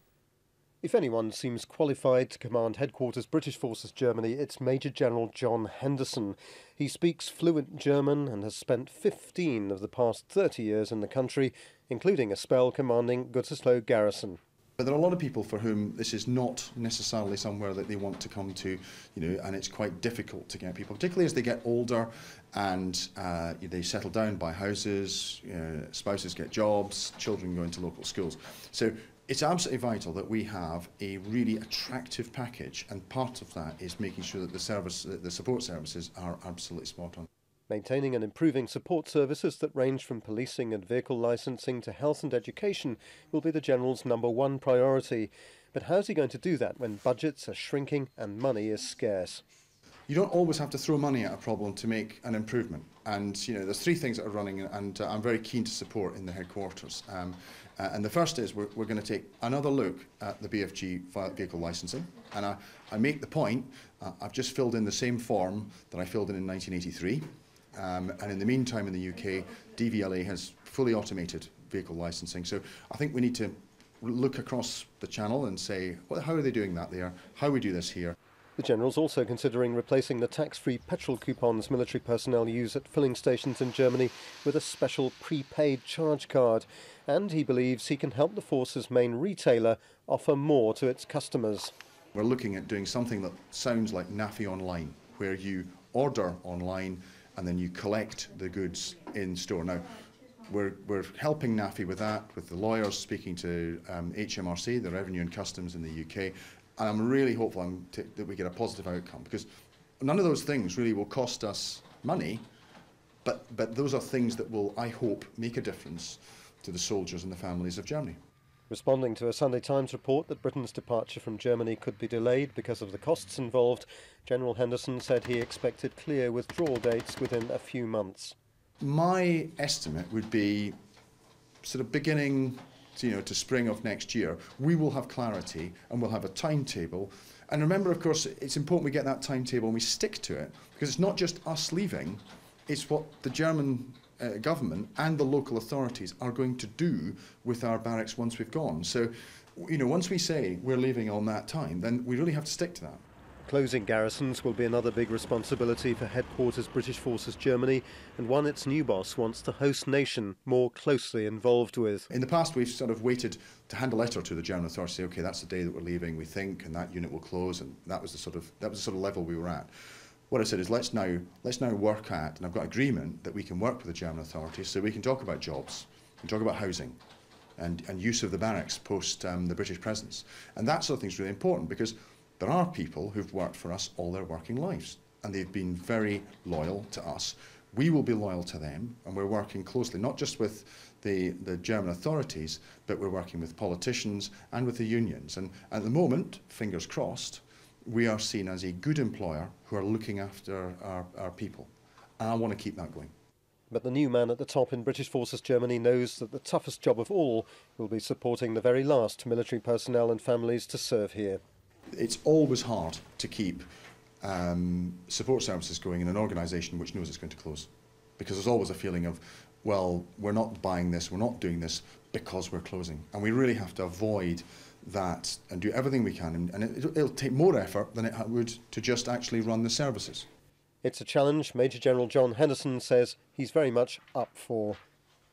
If anyone seems qualified to command headquarters British Forces Germany, it's Major General John Henderson. He speaks fluent German and has spent 15 of the past 30 years in the country, including a spell commanding Gütersloh garrison. But there are a lot of people for whom this is not necessarily somewhere that they want to come to, you know, and it's quite difficult to get people, particularly as they get older and uh, they settle down, buy houses, you know, spouses get jobs, children go into local schools. So it's absolutely vital that we have a really attractive package, and part of that is making sure that the service, the support services are absolutely spot on. Maintaining and improving support services that range from policing and vehicle licensing to health and education will be the General's number one priority. But how's he going to do that when budgets are shrinking and money is scarce? You don't always have to throw money at a problem to make an improvement. And you know, there's three things that are running, and uh, I'm very keen to support in the headquarters. Um, uh, and the first is we're, we're going to take another look at the BFG vehicle licensing. And I, I make the point, uh, I've just filled in the same form that I filled in in 1983. Um, and in the meantime, in the UK, DVLA has fully automated vehicle licensing. So I think we need to look across the channel and say, well, how are they doing that there? How we do this here? The General's also considering replacing the tax-free petrol coupons military personnel use at filling stations in Germany with a special prepaid charge card. And he believes he can help the force's main retailer offer more to its customers. We're looking at doing something that sounds like NAAFI Online, where you order online and then you collect the goods in store. Now, we're, we're helping NAAFI with that, with the lawyers speaking to um, HMRC, the Revenue and Customs in the UK, and I'm really hopeful that we get a positive outcome because none of those things really will cost us money, but, but those are things that will, I hope, make a difference to the soldiers and the families of Germany. Responding to a Sunday Times report that Britain's departure from Germany could be delayed because of the costs involved, General Henderson said he expected clear withdrawal dates within a few months. My estimate would be sort of beginning you know, to spring of next year, we will have clarity and we'll have a timetable. And remember, of course, it's important we get that timetable and we stick to it because it's not just us leaving, it's what the German uh, government and the local authorities are going to do with our barracks once we've gone. So, you know, once we say we're leaving on that time, then we really have to stick to that. Closing garrisons will be another big responsibility for headquarters British Forces Germany, and one its new boss wants the host nation more closely involved with. In the past, we've sort of waited to hand a letter to the German authorities, say, okay, that's the day that we're leaving, we think, and that unit will close, and that was the sort of that was the sort of level we were at. What I said is let's now let's now work at, and I've got agreement that we can work with the German authorities, so we can talk about jobs, and talk about housing, and, and use of the barracks post um, the British presence, and that sort of thing is really important because there are people who've worked for us all their working lives, and they've been very loyal to us. We will be loyal to them, and we're working closely, not just with the, the German authorities, but we're working with politicians and with the unions. And at the moment, fingers crossed, we are seen as a good employer who are looking after our, our people. And I want to keep that going. But the new man at the top in British Forces Germany knows that the toughest job of all will be supporting the very last military personnel and families to serve here it's always hard to keep um, support services going in an organisation which knows it's going to close. Because there's always a feeling of, well, we're not buying this, we're not doing this because we're closing. And we really have to avoid that and do everything we can. And, and it, it'll take more effort than it would to just actually run the services. It's a challenge Major General John Henderson says he's very much up for.